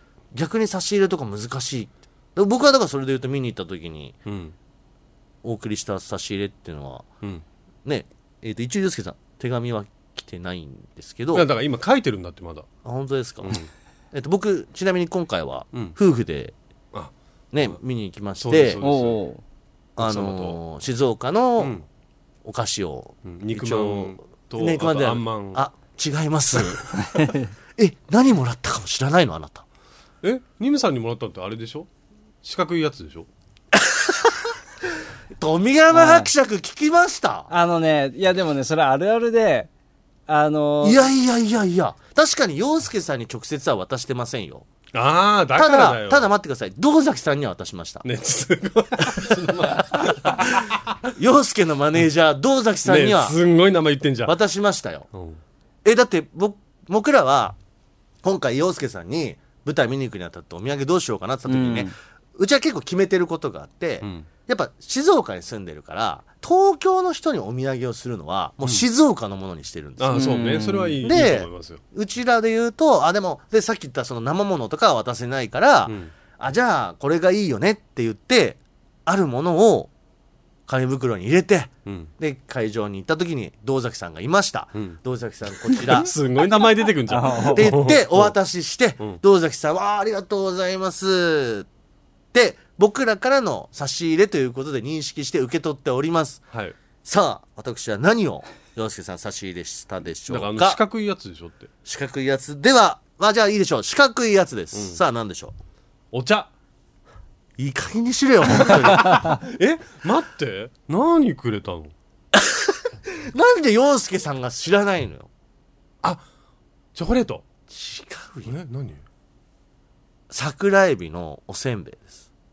逆に差し入れとか難しい。僕はだからそれで言うと見に行った時に、うんお送りした差し入れっていうのは、うんね、えっ、と、一応洋介さん、手紙は来てないんですけいど、やあだから今書いてるんだってまだ本当ですか。えっと、僕、ちなみに今回は、うん夫婦であ、ね、見に行きましそうでてす、おうおうあのー静岡のお菓子を、うん肉まんと、ねあこの間とあんまんあ違います え何もらったかも知らないのあなたえニムさんにもらったのってあれでしょ四角いやつでしょ富山伯爵聞きましたあのね、いやでもね、それあるあるで、あのーいやいやいやいや確かに洋介さんに直接は渡してませんよああだたからだだよただ待ってください堂崎さんには渡しましたねすごい洋介のマネージャー堂崎さんにねはすんごい名前言ってんじゃん渡しましたようんえだって僕僕らは今回洋介さんに舞台見に行くにあたってお土産どうしようかなって言った時にね、うちは結構決めてることがあって、んやっぱ静岡に住んでるから東京の人にお土産をするのはもう静岡のものにしてるんですよ、ああそうねそれはいいいいとで思いますようちらで言うとあでもでさっき言ったその生ものとかは渡せないから、んあじゃあこれがいいよねって言ってあるものを紙袋に入れて、うんで会場に行った時に堂崎さんがいました、ん堂崎さんこち らすんごい名前出てくんじゃんって言 って、お渡ししてん、堂崎さんは、あーありがとうございます。で、僕らからの差し入れということで認識して受け取っております。はいさあ、私は何を、洋介さん差し入れしたでしょだからあうのか四角いやつでしょって四角いやつでは、まあじゃあいいでしょう。四角いやつです。さあ、何でしょお茶う。いい加減にしろよ、本当に。 え待って何くれたのなんで洋介さんが知らないのよ。チョコレート違うよ。え何桜エビのおせんべいです。